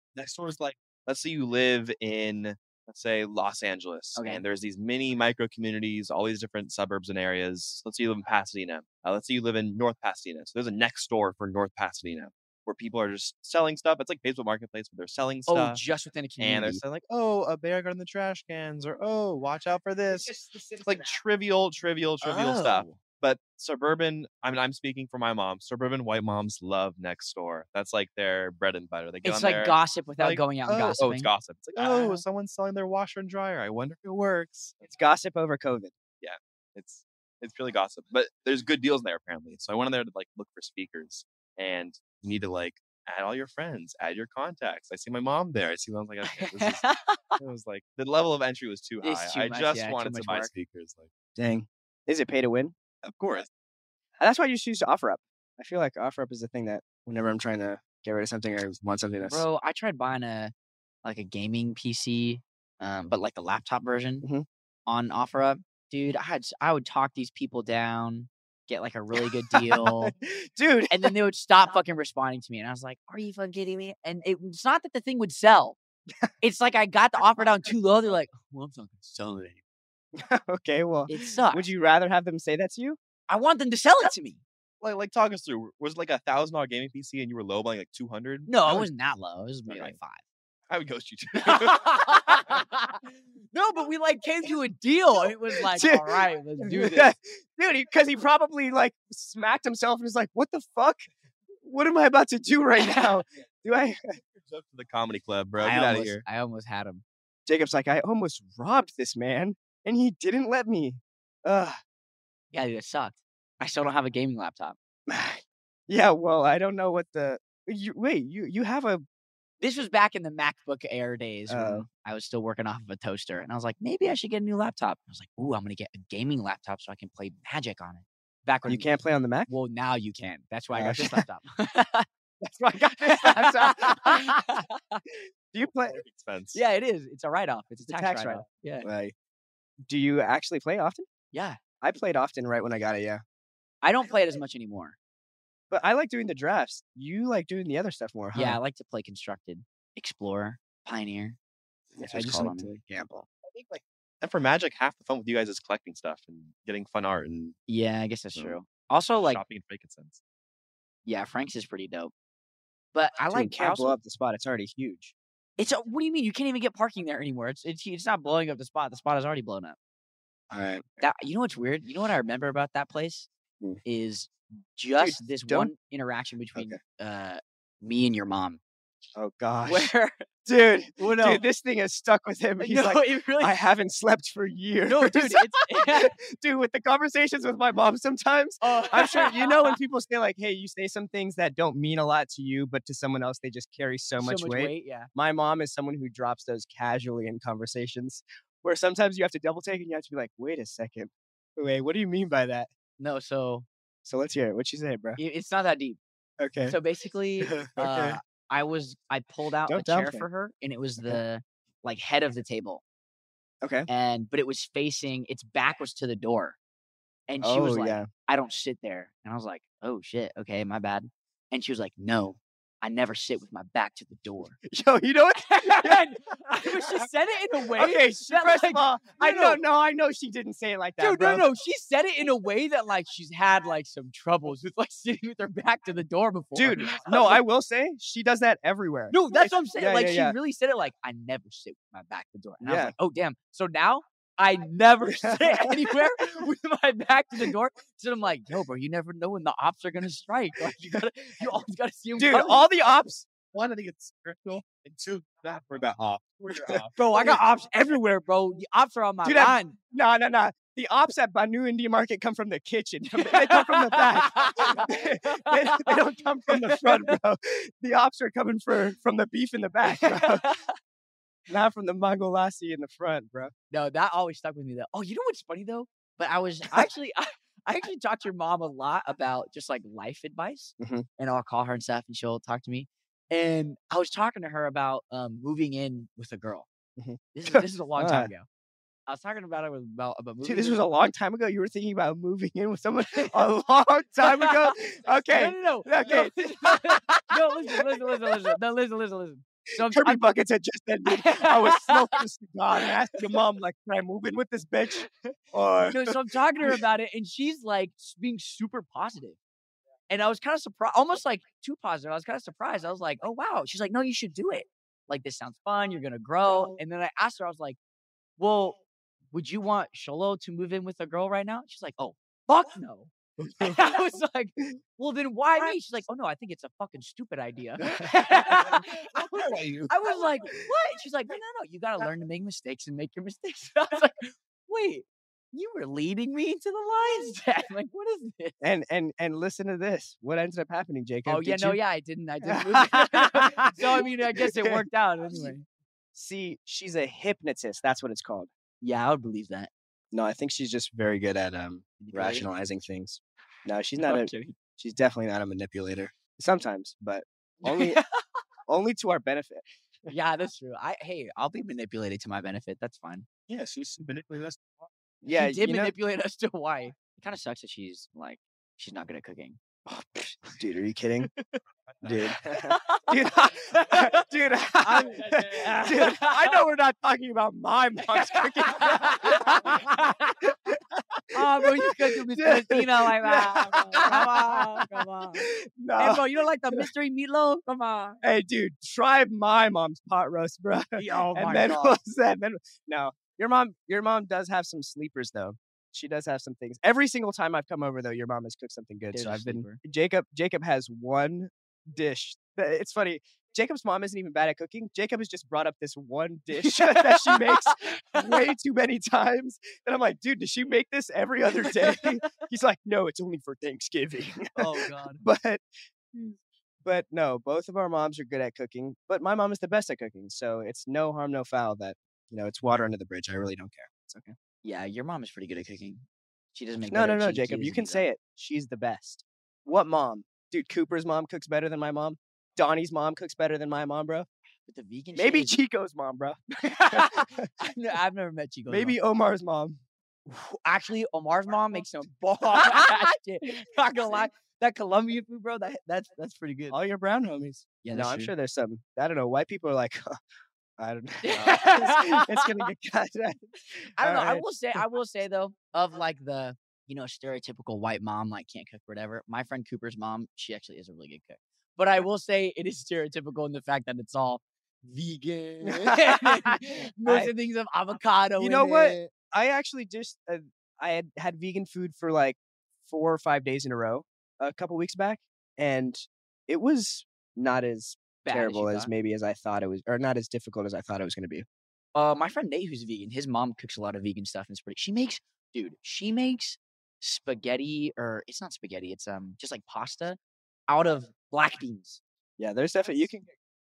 Nextdoor is like, let's say you live in, let's say Los Angeles, Okay. and there's these mini micro communities, all these different suburbs and areas. Let's say you live in Pasadena. Uh, let's say you live in North Pasadena. So there's a Nextdoor for North Pasadena where people are just selling stuff. It's like Facebook Marketplace, but they're selling Oh, stuff. just within a and they're community. saying like, oh, a bear got in the trash cans, or oh, watch out for this. it's It's like trivial, trivial, trivial stuff. Oh. But suburban, I mean, I'm speaking for my mom. Suburban white moms love next door. That's like their bread and butter. They get It's on like there, gossip without like, going out and oh, gossiping. oh, it's gossip. It's like, oh, Ah. someone's selling their washer and dryer. I wonder if it works. It's gossip over COVID. It's it's purely gossip. But there's good deals in there apparently. So I went on there to like look for speakers, and you need to like add all your friends, add your contacts. I see my mom there. I see. I was like, okay, this is, it was like the level of entry was too It's high. too I much, just yeah, too wanted to much buy work. speakers. Like, Dang. Is it pay to win? of course. That's why you choose to offer up. I feel like offer up is the thing that whenever I'm trying to get rid of something or want something that's Bro, I tried buying a like a gaming PC, um, but like the laptop version Mhm. on OfferUp. Dude, I had s- I would talk these people down, get like a really good deal, dude. and then they would stop fucking responding to me. And I was like, "Are you fucking kidding me?" And it, it's not that the thing would sell. it's like I got the offer down too low. They're like, well, I'm not gonna sell it anymore. okay, well, It sucks. would you rather have them say that to you? I want them to sell it to me. Like, like talk us through. Was it like a thousand dollar gaming PC and you were low by like two hundred? No, I wasn't that low. It was maybe Okay. like five. I would ghost you too. no, but we like came to a deal. It was like, Dude. all right, let's do this. Yeah, dude, because he, probably like smacked himself and was like, "What the fuck? What am I about to do right now? Do I?" Up to the comedy club, bro. I, Get out of almost, here. I almost had him. Jacob's like, "I almost robbed this man, and he didn't let me." Ugh. Yeah, dude, it sucked. I still don't have a gaming laptop. yeah, well, I don't know what the. You, wait, you you have a This was back in the MacBook Air days when Oh. I was still working off of a toaster, and I was like, maybe I should get a new laptop. I was like, ooh, I'm gonna get a gaming laptop so I can play Magic on it. Back when you can't play on the Mac. Well, now you can. That's why I Oh, got this laptop. That's why I got this laptop. do you play? Big Expense. yeah, it is. It's a write-off. It's a It's a tax, tax write-off. Yeah, Like, do you actually play often? yeah. I played often right when I got it. Yeah, I don't play it as much anymore. but I like doing the drafts. You like doing the other stuff more, huh? Yeah, I like to play constructed, explorer, pioneer. That's I what it's just called like on to the- gamble. I think like and for Magic, half the fun with you guys is collecting stuff and getting fun art and Yeah, I guess that's So, true. Also, Oh, like, shopping at frankincense. yeah, Frank's is pretty dope. But I Dude, like I can't also- blow up the spot. It's already huge. It's a, what do you mean? You can't even get parking there anymore. It's, it's it's not blowing up the spot. The spot is already blown up. All right. That you know what's weird? You know what I remember about that place Mm. is just this don't- one interaction between Okay. uh me and your mom. Oh gosh, Where dude, well, no, dude, this thing has stuck with him. He's no, like, it really I haven't slept for years. no, dude. It's, dude, with the conversations with my mom sometimes. oh, I'm sure you know when people say like, "Hey, you say some things that don't mean a lot to you, but to someone else they just carry so, much, weight. Yeah, My mom is someone who drops those casually in conversations, where sometimes you have to double take and you have to be like, "Wait a second, wait, what do you mean by that?" no. So So let's hear it. What you say, bro? i- it's not that deep. Okay. So basically, okay. uh, I was I pulled out Don't a chair downplay. for her, and it was Okay. the like head of the table, okay. and but it was facing its back was to the door, and she was Oh, like, yeah. "I don't sit there," and I was like, "Oh shit, okay, my bad," and she was like, "No, I never sit with my back to the door." Yo, you know what? and I was just said it in a way. Okay, she, that, first like, of all, I no, don't know. I know she didn't say it like that, Dude, bro. no, no, she said it in a way that like she's had like some troubles with like sitting with her back to the door before. Dude, no, I will say she does that everywhere. No, that's what I'm saying. yeah, like yeah, she yeah. really said it like I never sit with my back to the door. And I Yeah. was like, oh damn. So now I never sit anywhere with my back to the door. So I'm like, yo, bro, you never know when the ops are gonna strike. Like you gotta you always gotta see them. Dude, all the ops. One, I think it's spiritual, and two, not worry about uh, off. We're off. bro, I got ops everywhere, bro. The ops are on my Dude, I'm- line. No, no, no. The ops at Banu and D Market come from the kitchen. they come from the back. they, they don't come from the front, bro. The ops are coming for, from the beef in the back, bro. Not from the mangolasi in the front, bro. No, that always stuck with me though. Oh, you know what's funny though? But I was I actually I, I actually talked to your mom a lot about just like life advice. Mhm. And I'll call her and stuff and she'll talk to me. And I was talking to her about um, moving in with a girl. Mhm. This, is, this is a long Ah. time ago. I was talking about it with about, about moving Dude, this in was with- a long time ago. You were thinking about moving in with someone a long time ago. Okay. No, no, no. Okay. No, no listen, listen, listen, listen. No, listen, listen, listen. So I'm, Kirby I'm, Buckets had just ended. I was smoking a cigar and asked your mom, like, can I move in with this bitch? Or no, so I'm talking to her about it, and she's like s- being super positive. And I was kind of surprised, almost like too positive. I was kind of surprised. I was like, oh, wow. She's like, no, you should do it. Like, this sounds fun. You're going to grow. And then I asked her, I was like, well, would you want Sholo to move in with a girl right now? She's like, oh, fuck no. And I was like, well, then why me? She's like, oh, no, I think it's a fucking stupid idea. I was Where are you? I was like, what? She's like, no, no, no. You got to learn to make mistakes and make your mistakes. I was like, wait, you were leading me into the lion's den. Like, what is this? and and and listen to this. What ended up happening, Jacob? Oh, yeah, Did no, you- yeah, I didn't. I didn't. move- so, I mean, I guess it worked out anyway. See, she's a hypnotist. That's what it's called. Yeah, I would believe that. No, I think she's just very good at um Manipulating? rationalizing things. No, she's No, not I'm a. kidding. She's definitely not a manipulator. Sometimes, but only only to our benefit. yeah, that's true. I Hey, I'll be manipulated to my benefit. That's fine. Yeah, she's manipulating us. Yeah, she did you know- manipulate us to Hawaii. It kind of sucks that she's like, she's not good at cooking. Oh, pff, dude, are you kidding, dude? dude, dude, dude, I'm, dude, I know we're not talking about my mom's cooking. oh, bro, you could do Miss Dude. Christina like that. bro. Come on, come on. Hey, no. bro, you don't like the mystery meatloaf? Come on. Hey, dude, try my mom's pot roast, bro. Oh and then what's that? Then no, your mom, your mom does have some sleepers though. She does have some things. Every single time I've come over though, your mom has cooked something good. Dude's so a I've been sleeper. Jacob. Jacob has one dish. that- It's funny. Jacob's mom isn't even bad at cooking. Jacob has just brought up this one dish that she makes way too many times. And I'm like, dude, does she make this every other day? He's like, no, it's only for Thanksgiving. Oh god. but Mm. but no, both of our moms are good at cooking, but my mom is the best at cooking, so it's no harm, no foul that you know it's water under the bridge. I really don't care. It's okay. Yeah, your mom is pretty good at cooking. She doesn't make No, no, butter, no, she- she Jacob, you doesn't can do that. say it. She's the best. What mom, dude? Cooper's mom cooks better than my mom. Donnie's mom cooks better than my mom, bro. But the vegan shit Maybe is- Chico's mom, bro. I've ne- I've never met Chico. Maybe Omar's mom. actually Omar's mom makes some bomb ass shit. Not gonna lie, that Colombian food, bro. That that's that's pretty good. All your brown homies. Yeah, no, that's I'm true. sure there's some. I don't know. White people are like, I don't know. it's, it's gonna get cut. I don't know. I alright. will say, I will say though, of like the you know stereotypical white mom like can't cook whatever. My friend Cooper's mom, she actually is a really good cook. But I will say it is stereotypical in the fact that it's all vegan. Most I- of the things of avocado. You in know what? it. I actually just uh, I had had vegan food for like four or five days in a row a couple weeks back, and it was not as Bad as you terrible as, thought. maybe as I thought it was, or not as difficult as I thought it was going to be. Uh, my friend Nate, who's vegan, his mom cooks a lot of vegan stuff, and it's pretty. She makes, dude, she makes spaghetti, or it's not spaghetti, it's um just like pasta out of black beans. Yeah, there's definitely you can.